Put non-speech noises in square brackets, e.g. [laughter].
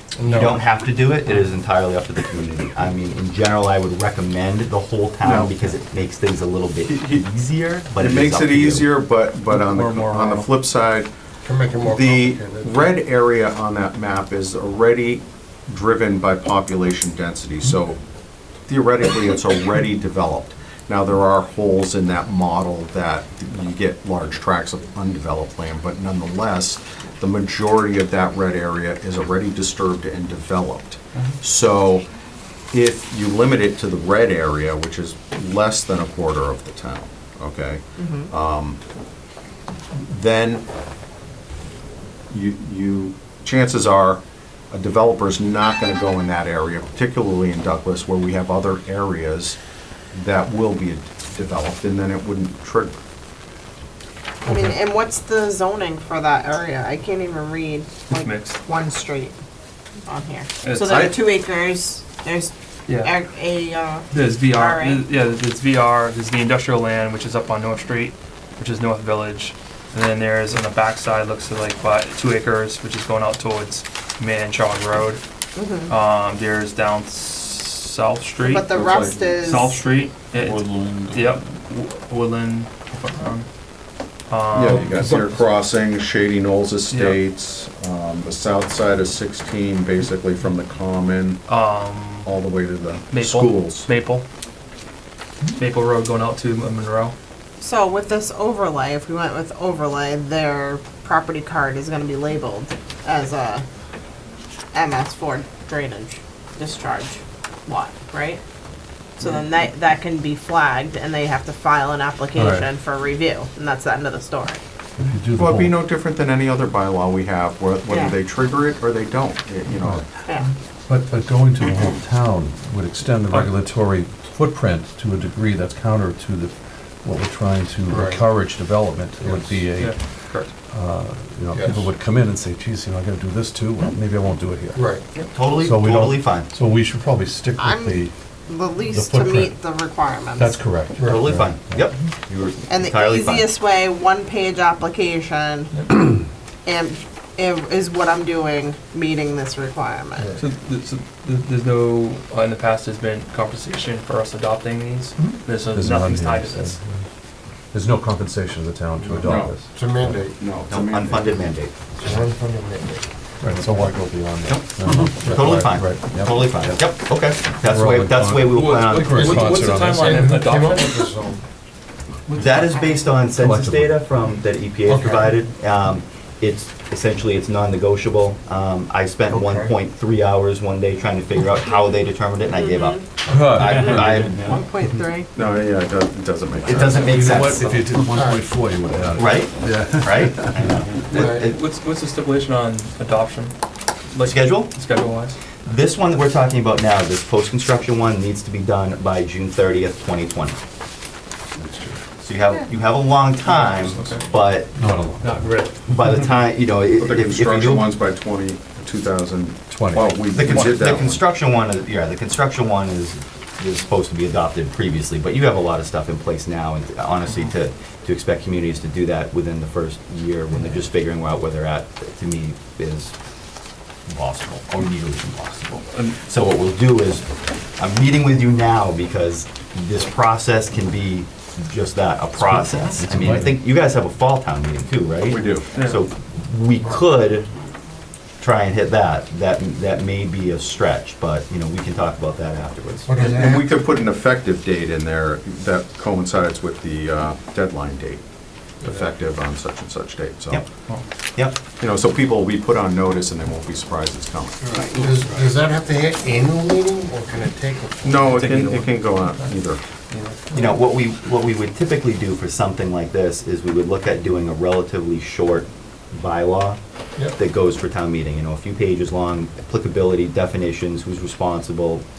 You No. don't have to do it, it is entirely up to the community. I mean, in general, I would recommend the whole No. town because it makes things a little bit He- he- easier, but It it is makes up it to you. easier, but, but on the, Or more on the on. flip side, Can make it more the complicated. red area on that map is already driven by population density, so theoretically, it's already developed. Now, there are holes in that model that you get large tracts of undeveloped land, but nonetheless, the majority of that red area is already disturbed and developed. Mm-hmm. So if you limit it to the red area, which is less than a quarter of the town, okay? Mm-hmm. um, Then you, you, chances are, a developer's not gonna go in that area, particularly in Douglas, where we have other areas that will be developed, and then it wouldn't trigger. I mean, and what's the zoning for that area? I can't even read like mixed. one street on here. It's- So there I- are two acres, there's Yeah. a, a, uh, There's VR. Alright. Yeah, there's VR. There's the industrial land, which is up on North Street, which is North Village. And then there's on the backside, looks like about two acres, which is going out towards Man Chong Road. Um, there's down s- South Street. Mm-hmm. but the Looks like rest is. South Street. It- Woodland. Yep. W- Woodland. um, Yeah, you got um, Deer Crossing, Shady Knolls Estates, um, the south side of sixteen, basically from the common, Um, all the way to the Maple. schools. Maple. Maple Road going out to Monroe. So with this overlay, if we went with overlay, their property card is gonna be labeled as a MS four drainage discharge lot, right? So Mm-hmm. then that, that can be flagged and they have to file an application for review, and that's the end of the story. If you do the Well, it'd be whole- no different than any other bylaw we have, whe- Yeah. whether they trigger it or they don't, It- you know. Yeah. But, but going to the whole town would extend the regulatory footprint to a degree that's counter to the, what we're trying to Right. encourage development. It would be a, Yeah, correct. you know, Yes. people would come in and say, geez, you know, I gotta do this too, well, maybe I won't do it here. Right. Totally, So we don't- totally fine, So we should probably stick I'm- with the, The least The to footprint. meet the requirements. that's correct. totally fine, yep. You were And the entirely fine. easiest way, one-page [clears throat] application, and, and is what I'm doing, meeting this requirement. So, th- so th- there's no, uh, in the past, there's been compensation for us adopting these. There's no- There's nothing's none tied here, to this. so, There's no compensation to the town to adopt No. this. It's a mandate. No, it's a No, mandate. unfunded mandate, It's an unfunded mandate. Right, so why go beyond that? Uh-huh. Mm-hmm. totally Right, fine, right, yep. totally fine, yep, okay. That's the We're all way, in that's the way we will plan on. We're sponsored on this. And who came up with this zone? That is based on census Collectively. data from, that EPA Okay. provided. Um, It's, essentially, it's non-negotiable. Um, I spent Okay. 1.3 hours one day trying to figure out how they determined it, and I gave up. Mm-hmm. Huh. I- I- One point Mm-hmm. three. No, yeah, it does- it doesn't make It sense. doesn't make You know what, sense, if you did 1.4, you would have had it. right? Yeah. Right? I know. Right. It- What's, what's the stipulation on adoption? it- Schedule? Schedule wise? This one that we're talking about now, this post-construction one, needs to be done by June 30th, 2020. So you have, you have a long time, but Not alone. Not really. by the time, you know, i- if But if the you... construction one's by twenty, two thousand. Twenty. Well, we we The, did con- the that one. construction one, is- yeah, the construction one is, is supposed to be adopted previously, but you have a lot of stuff in place now, and honestly, to, to expect communities to do that within the first year, when they're just figuring out where they're at, to me, is impossible, or nearly impossible. And- So what we'll do is, I'm meeting with you now, because this process can be just that, a process. I mean, I think you guys have a fall town meeting too, right? We do. So we could try and hit that. That, that may be a stretch, but, you know, we can talk about that afterwards. What does And that we could put an effective date in there that coincides with the uh, deadline date, effective on such and such date, so. Yep, yep. You know, so people will be put on notice and they won't be surprised it's coming. Does, does that have to hit annual meeting or can it take? a- No, it Take can, either it one. can go on either. You know, what we, what we would typically do for something like this is we would look at doing a relatively short bylaw Yep. that goes for town meeting, you know, a few pages long, applicability, definitions, who's responsible,